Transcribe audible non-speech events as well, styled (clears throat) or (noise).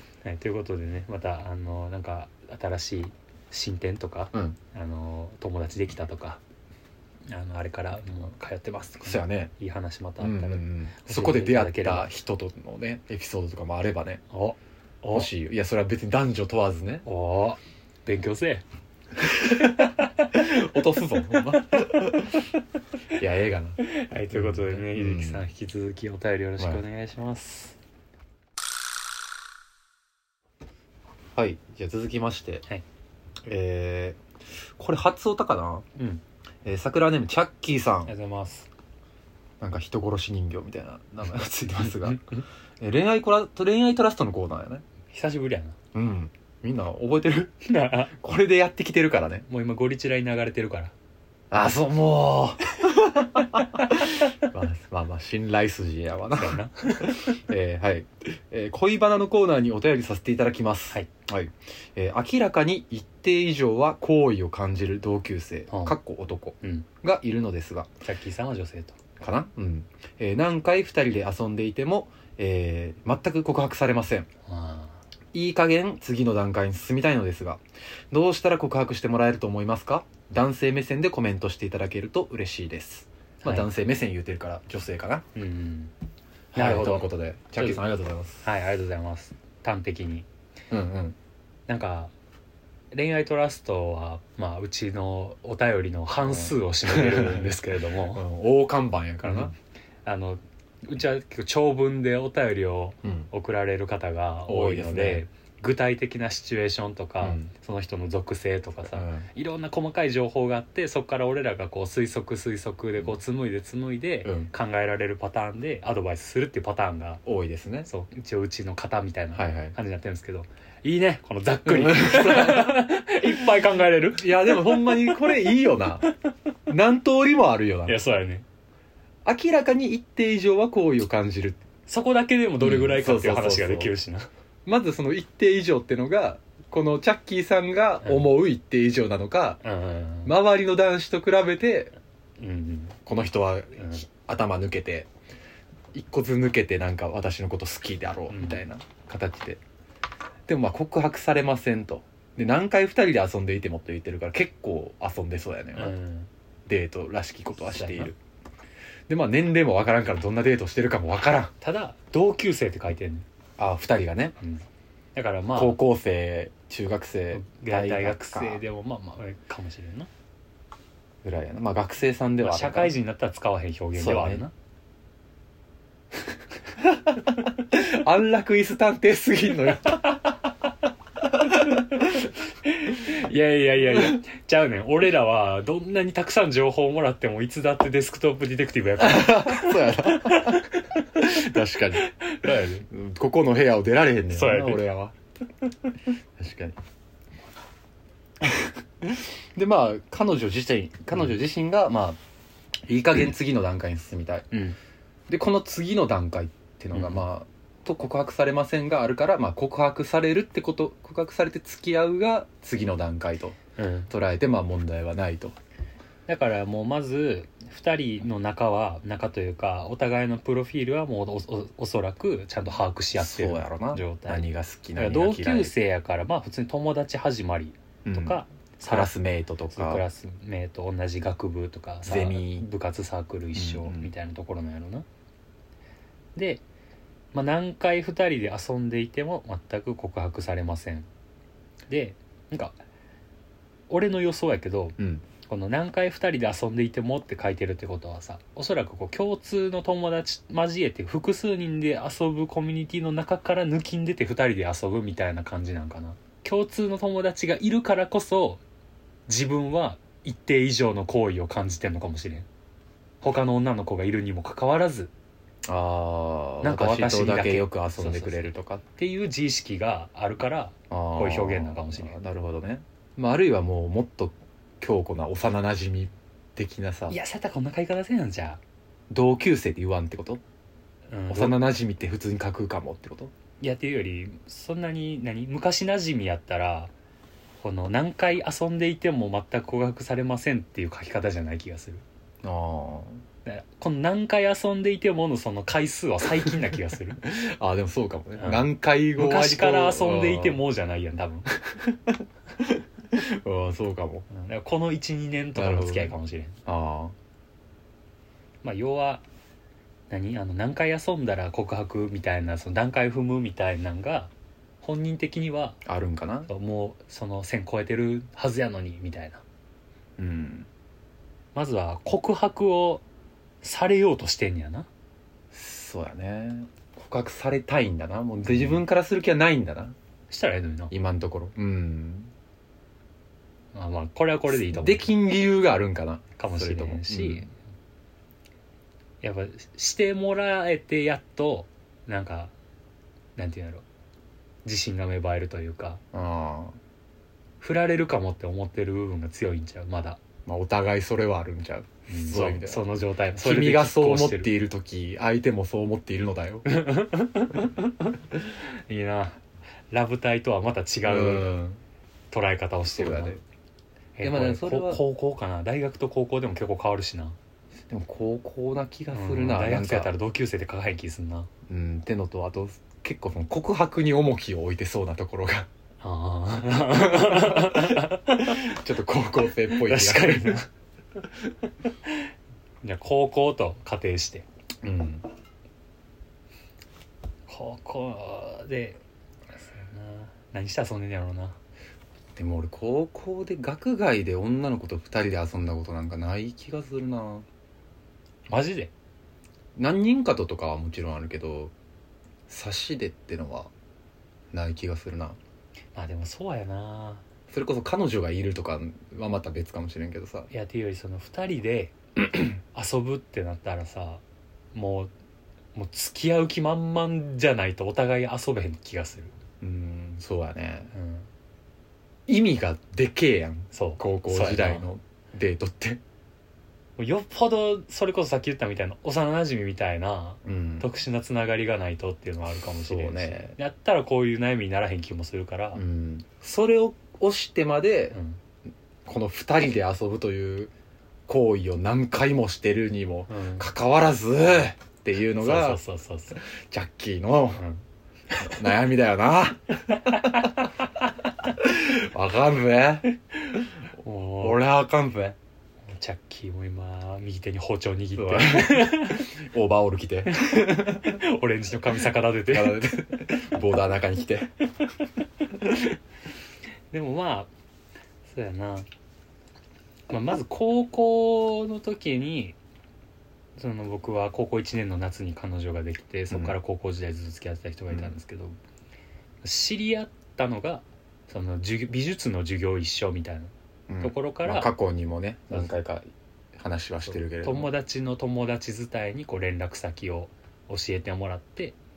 はい、ということでねまたあのなんか新しい進展とか、うんあの友達できたとかあのあれからもう通ってますとかそうやねいい話またあうっんたうら、んそこで出会った人とのねエピソードとかもあればねおお欲しいよいやそれは別に男女問わずねお勉強せえ (laughs) 落とすぞほん (laughs) まいやええがなはい、ということでね、うんゆずきさん、引き続きお便りよろしくお願いします。はいじゃあ続きまして、はいえーこれ初オタかな、うん、えー桜ネームチャッキーさあんりがとうございます。なんか人殺し人形みたいな名前がついてますうがんうんえー恋愛コラ恋愛トラストのコーナーやね久しぶりやうんみんな覚えてる (laughs) な。 (laughs) これでやってきてるからねもう今、ゴリチラに流れてるから。あそう (laughs) もうまあまあまあ信頼筋やわなそうやな。 (laughs) えーはい、えー恋バナのコーナーにお便りさせていただきますはい、えー明らかに一定以上は好意を感じる同級生、うんかっこ男うん。がいるのですがチャッキーさんは女性と。かな、うんえー何回2人で遊んでいても、えー全く告白されませんあいい加減次の段階に進みたいのですがどうしたら告白してもらえると思いますか男性目線でコメントしていただけると嬉しいです、まあ、はい男性目線言うてるから女性かな、ーうんなるほどはいということでチャッキーさんありがとうございますはいありがとうございます端的にうんうんなんか恋愛トラストは、まあ、うちのお便りの半数を占めてるんですけれどうも、ん大看板やからな (laughs) あのうちは結構長文でお便りをうん送られる方が多多いいのでですね具体的なシチュエーションとか、うんその人の属性とかさ、うんいろんな細かい情報があってそこから俺らがこう推測推測でこう紡いで紡いでうん考えられるパターンでアドバイスするっていうパターンが多いですねそう一応うちの型みたいなは感いはいじになってるんですけど、い、いねこのざっくりうんい (laughs) っぱい考えれるいやでもほんまにこれいいよな何通りもあるよいなやそうやね明らかに一定以上は好意を感じるそこだけでもどれぐらいかっていううんそうそうそ話うができるしな、まずその一定以上ってのがこのチャッキーさんが思う一定以上なのか、うんうん周りの男子と比べてうんこの人は、頭抜けて一個ずつ抜けてなんか私のこと好きだろうみたいな形で、でもまあ告白されませんとで何回二人で遊んでいてもと言ってるから結構遊んでそうやね、うんデートらしきことはしていそうやるでまあ年齢もわからんからどんなデートしてるかもわからんただ同級生って書いてんね、あ二人がねうん、だからまあ高校生中学生大大学学か生でもまあまああれかもしれんなぐらいやなまあ学生さんではまああるか社ら会人になったら使わへん表現ではあるな、安楽椅子探偵すぎんのよ (laughs) いやいやいやいやちゃうねん俺らはどんなにたくさん情報をもらってもいつだってデスクトップディテクティブやから (laughs) そうやな確かにうんここの部屋を出られへんねんなそうやね俺らは確かに (laughs) でまあ彼女自身彼女自身がまあいい加減次の段階に進みたいうんでこの次の段階っていうのがうんまあ、と告白されませんがあるから、まあ、告白されるってこと告白されて付き合うが次の段階とうん捉えてまあ問題はないとだからもうまず2人の中は中というかお互いのプロフィールはもうおおおそらくちゃんと把握し合ってるそうやろな状態何が好きだなから同級生やからまあ普通に友達始まりとか、クラスメイトとそうクかラスメイト同じ学部とかさゼミ部活サークル一緒うんうんみたいなところなんやろな、で、まあ、何回2人で遊んでいても全く告白されませんでなんか俺の予想やけどうんこの「何回2人で遊んでいても」って書いてるってことはさおそらくこう共通の友達交えて複数人で遊ぶコミュニティの中から抜きん出て2人で遊ぶみたいな感じなんかな共通の友達がいるからこそ自分は一定以上の行為を感じてんのかもしれん他の女の子がいるにもかかわらずああなんか私私とにだけだけよく遊んでくれるとかっていう自意識があるからここういう表現なのかもしれないなるほどね、まあ、あるいはもうもっと強固な幼なじみ的なさいやさたこんな買い方せんやんじゃ同級生って言わんってことあ、うん幼なじみって普通に書くかもってこといやっていうよりそんなに何昔なじみやったらこの何回遊んでいても全く告白されませんっていう書き方じゃない気がするあだからこの何回遊んでいてものその回数は最近な気がするーあーでもそうかもね、うん何回後昔から遊んでいてもじゃないやん多分あーあーそうかもうんだからこの12年とかの付き合いかもしれんあまあ要は何あの何回遊んだら告白みたいなその段階踏むみたいなんが本人的にはああるんかなもうその線超えてるはずやのにみたいなうんまずは告白をされようとしてんやなそうやね告白されたいんだなもうで自分からする気はないんだなしたらええのにな今のところうんまあまあこれはこれでいいと思うできん理由があるんかなかもしれへんそれともし、やっぱしてもらえてやっとなんかなんていうんだろう自信が芽生えるというかああ振られるかもって思ってる部分が強いんちゃうまだ、まあお互いそれはあるんちゃううんそういう意味でその状態れで (laughs) 君がそう思っ拮抗している時相手もそう思っているのだよるいいなラブ隊とはまた (laughs) 違う捉え方をしてるな、そうやねえでもねこれそれはこ高校かな大学と高校でも結構変わるしなでも高校な気がするな,、うん大なん学生やったから同級生で輝きすんなうんってのとあと結構その告白に重きを置いてそうなところ (laughs) があちょっと高校生っぽい気がーす (laughs) 確かるにな (laughs) じゃあ高校と仮定してうん高校でそうやな何して遊んでんやろうなでも俺高校で学外で女の子と2人で遊んだことなんかない気がするなマジで何人かととかはもちろんあるけど差しでってのはない気がするなまあでもそうやなそれこそ彼女がいるとかはまた別かもしれんけどさいやっていうよりその2人 (clears throat) で遊ぶってなったらさもうもう付き合う気満々じゃないとお互い遊べへん気がするうんそうやねうん意味がでけえやんそう高校時代のデートってもうよっぽどそれこそさっき言ったみたいな幼なじみみたいなうん特殊なつながりがないとっていうのはあるかもしれなそいうねやったらこういう悩みにならへん気もするから、ううんんそれを押してまでこの2人で遊ぶという行為を何回もしてるにもうんかかわらずっていうのがそうそうそうそうジャッキーのそう、うん悩みだよな (laughs) わかんぜもう俺はあかんぜジャッキーも今右手に包丁そう握っオーバーオール着 (laughs) てて (laughs) オレンジの髪逆立てて体でボーダー中に着てでもまあそうやな、まあ、まず高校の時にその僕は高校1年の夏に彼女ができてそこから高校時代ずっと付き合ってた人がいたんですけど、知り合ったのがその授業美術の授業一緒みたいなところから、まあ過去にもね何回か話はしてるけれど友達の友達伝いにこう連絡先を教えてもらって